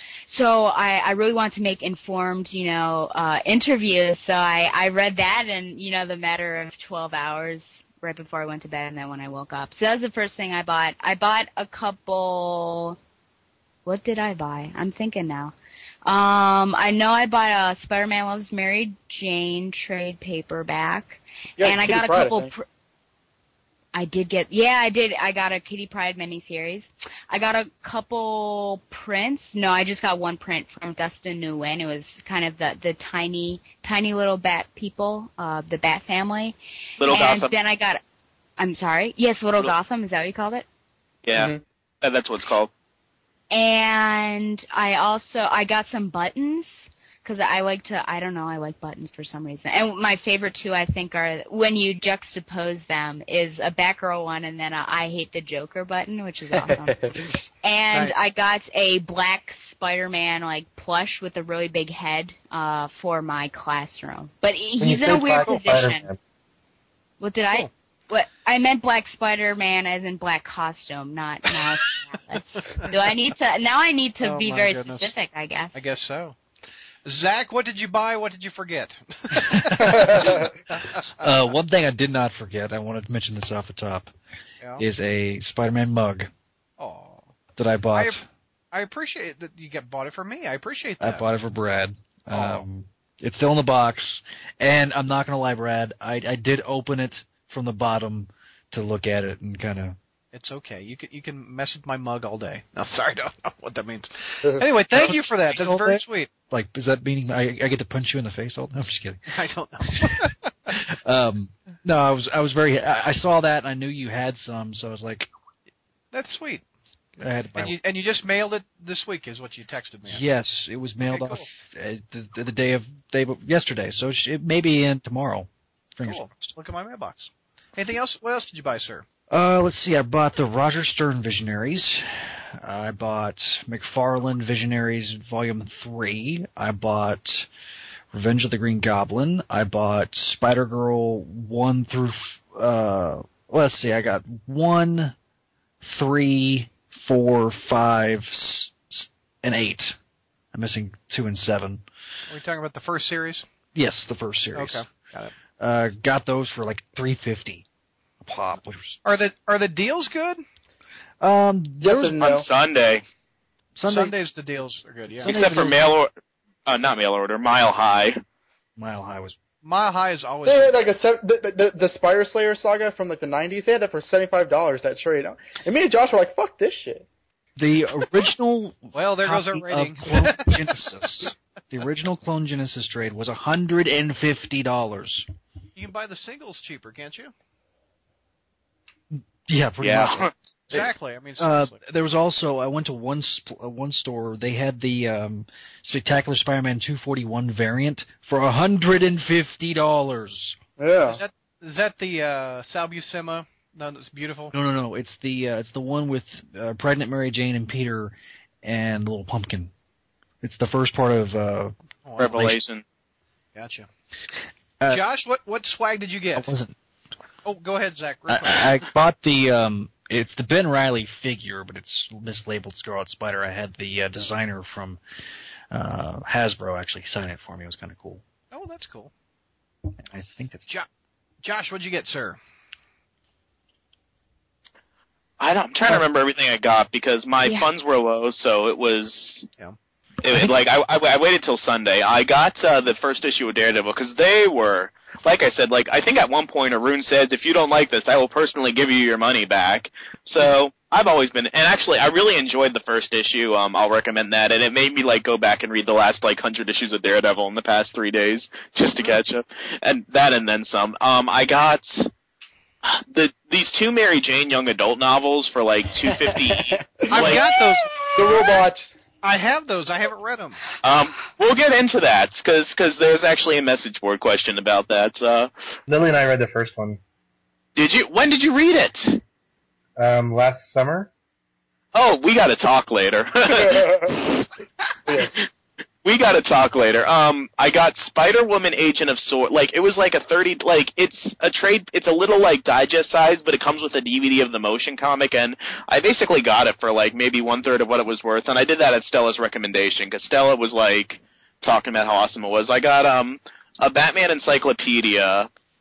So I, I really want to make informed, you know, uh, interviews. So I, I read that in, you know, the matter of 12 hours right before I went to bed and then when I woke up. So that was the first thing I bought. I bought a couple. What did I buy? I'm thinking now. Um, I know I bought a Spider-Man Loves Mary Jane trade paperback, Yeah, and I got a couple. Pr- I did get, yeah, I did. I got a Kitty Pryde miniseries. I got a couple prints. No, I just got one print from Dustin Nguyen. It was kind of the the tiny, tiny little bat people, uh, the Bat family. Little and Gotham. then I got, I'm sorry, yes, Little Little- Gotham. Is that what you called it? Yeah, Mhm. Uh, that's what it's called. And I also I got some buttons because I like to I don't know I like buttons for some reason. And my favorite two I think are when you juxtapose them is a Batgirl one and then a I hate the Joker button, which is awesome. and Nice. I got a black Spider-Man like plush with a really big head uh for my classroom. But he- When you he's in a weird position. Spider-Man, What did I? What I meant Black Spider-Man as in black costume, not not. Do I need to now? I need to Oh, be very goodness. specific, I guess. I guess so. Zach, what did you buy? What did you forget? Uh, one thing I did not forget, I wanted to mention this off the top, Yeah. is a Spider-Man mug Oh, that I bought. I appreciate that you get bought it for me. I appreciate that. I bought it for Brad. Oh. Um, it's still in the box, and I'm not gonna lie, Brad. I I did open it from the bottom to look at it and kind of. It's okay. You can you can mess with my mug all day. No, sorry, I don't know what that means. Anyway, thank you for that. That's very sweet. Like, is that meaning I, I get to punch you in the face all? I'm just kidding. I don't know. Um, no, I was I was very. I, I saw that and I knew you had some, so I was like, That's sweet. I had to buy. And you and you just mailed it this week, is what you texted me. Yes, it was mailed Okay, off uh, the, the day of day yesterday, so it, sh- it may be in tomorrow. Fingers Cool. crossed. Look at my mailbox. Anything else? What else did you buy, sir? Uh, let's see. I bought the Roger Stern Visionaries. I bought McFarlane Visionaries Volume Three. I bought Revenge of the Green Goblin. I bought Spider Girl one through. Uh, let's see. I got one, three, four, five, and eight. I'm missing two and seven. Are we talking about the first series? Yes, the first series. Okay, got it. Uh, got those for like three fifty pop, which was Are the are the deals good? um there Yes was and On. Sunday, Sunday Sundays the deals are good. Yeah. Sunday- except for mail order, uh, not mail order, Mile High. Mile High was Mile High is always. They had like a sev- the, the the Spider Slayer saga from like the '90s. They had that for seventy five dollars. That trade. And me and Josh were like, "Fuck this shit." the original well, there goes our rating. Clone Genesis. The original Clone Genesis trade was hundred and fifty dollars. you can buy the singles cheaper, can't you? Yeah, pretty Yeah. much. Exactly. I mean, Uh, there was also I went to one sp- uh, one store. They had the um, Spectacular Spider-Man 241 variant for hundred and fifty dollars. Yeah. is that is that the uh, Sal Buscema? No, that's beautiful. No, no, no. It's the uh, it's the one with uh, pregnant Mary Jane and Peter and the little pumpkin. It's the first part of. Uh, Oh, Revelation. Gotcha. Uh, Josh, what what swag did you I get? wasn't. Oh, go ahead, Zach. I, I bought the um. It's the Ben Riley figure, but it's mislabeled Scarlet Spider. I had the uh, designer from uh, Hasbro actually sign it for me. It was kind of cool. oh, that's cool. I think that's. Josh, what'd you get, sir? I don't, I'm trying to remember everything I got because my Yeah. funds were low, so it was. Yeah. It, like I, I, I waited till Sunday. I got uh, the first issue of Daredevil because they were, like I said, like I think at one point Arun says, if you don't like this, I will personally give you your money back. So I've always been, and actually I really enjoyed the first issue. Um, I'll recommend that, and it made me like go back and read the last like hundred issues of Daredevil in the past three days just to catch up, and that and then some. Um, I got the these two Mary Jane young adult novels for like two fifty. I've like, got those. The robot. I have those. I haven't read them. Um, we'll get into that because cause there's actually a message board question about that. Uh, Lily and I read the first one. did you? When did you read it? Um, last summer. Oh, we got to talk later. Yes. We got to talk later. Um, I got Spider Woman Agent of Sword. Like it was like a thirty. Like it's a trade. It's a little like digest size, but it comes with a DVD of the motion comic, and I basically got it for like maybe one third of what it was worth. And I did that at Stella's recommendation because Stella was like talking about how awesome it was. I got um a Batman encyclopedia.